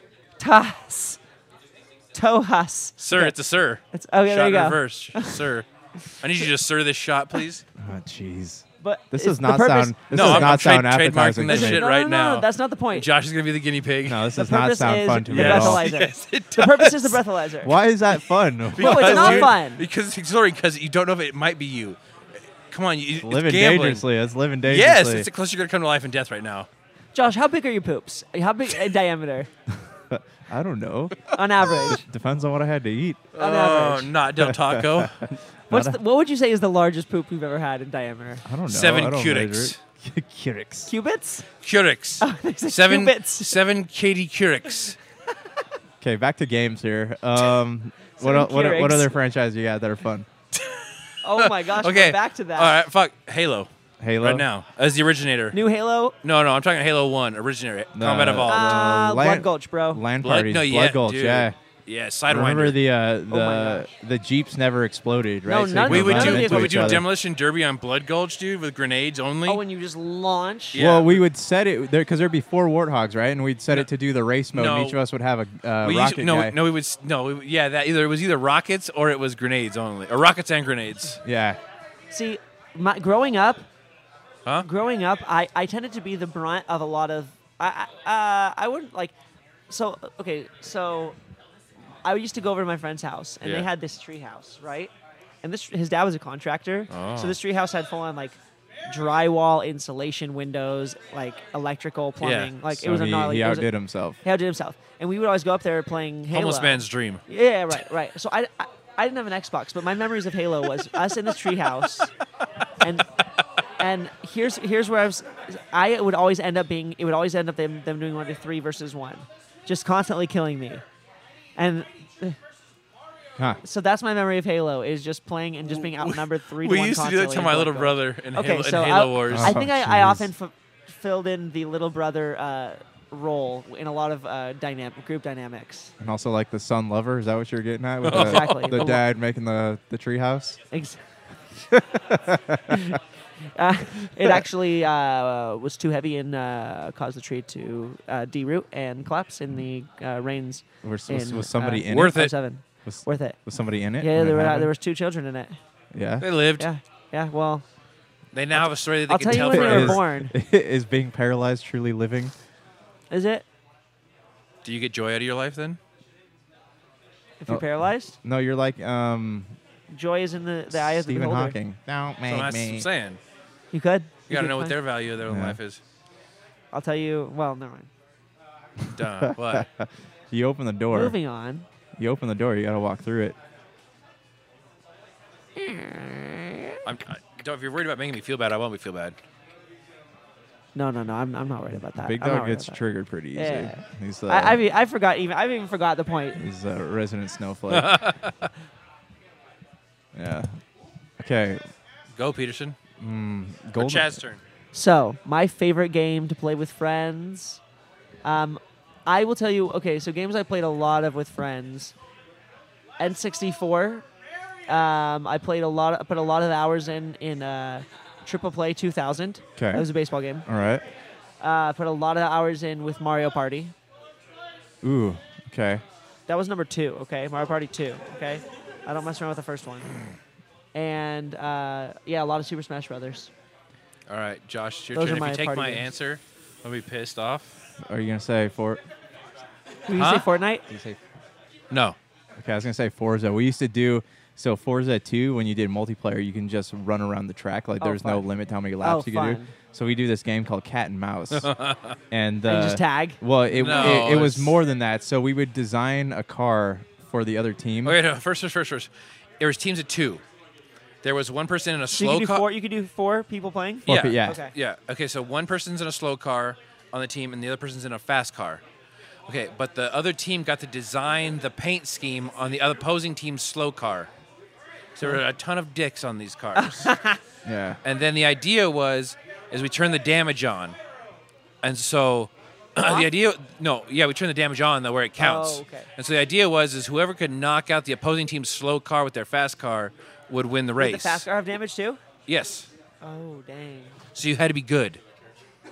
Tas, tohas. sir, it's a sir. It's okay. shot there you in go. reverse, sir. I need you to sir this shot, please. Oh, jeez. But This it's- does the not purpose- sound. This No, does I'm- not I'm trade- sound appetizing trademarking that to me. shit no, right no, no, now. No, that's not the point. Josh is gonna be the guinea pig. No, this the does not purpose sound is fun to me the at all. breathalyzer. Yes, it the purpose is the does. breathalyzer. Why is that fun? No, it's not dude, fun. Because sorry, because you don't know if it might be you. Come on, you, it's living gambling. dangerously. It's living Yes, dangerously. it's the closest you're gonna come to life and death right now. Josh, how big are your poops? How big in diameter I don't know. on average? Depends on what I had to eat. On Oh, average, not Del Taco. what's the, what would you say is the largest poop you've ever had in diameter? I don't know. Seven I don't cutics. measure it. Cutics. Cubits? Curix. Oh, There's a seven Cubits. seven Katie Curix. Okay, back to games here. Um, what, el- what, what Keurigs. other franchise you got that are fun? Oh my gosh! Okay. we're back to that. All right, fuck Halo Halo. right now as the originator. New Halo. no, no, I'm talking Halo One, originator, No, Combat Evolved. Ah, Land- Blood Gulch, bro. Land Blood- parties. no, Blood yeah, Gulch. dude. Yeah. yeah, Remember Sidewinder. the uh, the Oh my the jeeps never exploded, right? No, you none- could we would run none of do the into we would each do other. demolition derby on Blood Gulch, dude, with grenades only. Oh, and you just launch. Yeah. Well, we would set it there because there'd be four warthogs, right? And we'd set it to do the race mode, No. and each of us would have a uh, we rocket used, no, guy. no, we would s- no, we- yeah, that either it was either rockets or it was grenades only, or rockets and grenades. Yeah, See, my, growing up, Huh? growing up, I, I tended to be the brunt of a lot of. I I, uh, I wouldn't like. So okay, so I used to go over to my friend's house, and Yeah. they had this tree house, right? And this his dad was a contractor, Oh. so this tree house had full on like drywall, insulation, windows, like electrical, plumbing. Like so it was he, a gnarly. he it was a- outdid himself. He outdid himself, and we would always go up there playing Halo. Homeless man's dream. Yeah, right, right. So I, I, I didn't have an Xbox, but my memories of Halo was us in the treehouse, and and here's here's where I was. I would always end up being. It would always end up them them doing one to three versus one, just constantly killing me, and. Huh. So that's my memory of Halo is just playing and just being outnumbered three to we one. used to do that constantly to in my Halo little Go. brother in okay, Halo, in so Halo I, Wars. I think I, I jeez. often f- filled in the little brother uh, role in a lot of uh, dynamic group dynamics. And also like the son lover. Is that what you're getting at? With the, Exactly. Oh The The- dad making the the treehouse. Ex- uh, it actually uh, was too heavy and uh, caused the tree to uh, deroot and collapse in the uh, rains. Was, was, in, was somebody uh, in Worth it? it. Seven. Was, Worth it. was somebody in it? Yeah, when there it were, there happened? was two children in it. Yeah. they lived. Yeah, yeah. Well, They now have a story that they I'll can tell you tell when for they were born. us. Is being paralyzed truly living? Is it? Do you get joy out of your life then? If you're Oh. paralyzed, No, you're like um, joy is in the, the eye of the Stephen beholder. Hawking. Don't So make that's what me. I'm saying. You could. You gotta could know what find- their value of their own Yeah. life is. I'll tell you. Well, never mind. Duh. What? You open the door. Moving on. You open the door. You gotta walk through it. I'm, I, don't- if you're worried about making me feel bad, I won't be feel bad. No, no, no. I'm, I'm not worried about that. Big I'm not dog worried gets about that. triggered pretty easy. Yeah. He's uh, I, I mean, I forgot even. I've even forgot the point. He's a resident snowflake. yeah. Okay. Go, Peterson. Or Golden. Chad's turn. So, my favorite game to play with friends. Um, I will tell you, okay, so games I played a lot of with friends. N64. Um, I played a lot, of, put a lot of hours in in uh, Triple Play 2000. 'Kay. That was a baseball game. All right. Uh, put a lot of hours in with Mario Party. Ooh. Okay. That was number two, okay? Mario Party 2, okay? I don't mess around with the first one. And uh, yeah, a lot of Super Smash Brothers. All right, Josh, it's your Those turn. are If my you take party my games. answer, I'll be pissed off. Are you gonna say for? Did you say Huh? Fortnite? No. Okay, I was gonna say Forza. We used to do so Forza two when you did multiplayer, you can just run around the track like Oh, there's no fun. limit to how many laps Oh, you can do. fun. So we do this game called cat and mouse, and uh, And you just tag? Well, it, No, it, it was it's- more than that. So we would design a car for the other team. Okay, no. First, first, first, first. There was teams of two. There was one person in a So slow you could do car. four. You could do four people playing. Four yeah. pe- yeah. Okay. Yeah. Okay. So one person's in a slow car on the team, and the other person's in a fast car. Okay, but the other team got to design the paint scheme on the other opposing team's slow car. So there were a ton of dicks on these cars. Yeah. and then the idea was, is we turn the damage on, and so the idea, no, yeah, we turn the damage on though where it counts. Oh, okay. And so the idea was, is whoever could knock out the opposing team's slow car with their fast car would win the race. Did the fast car have damage too? Yes. Oh dang! So you had to be good.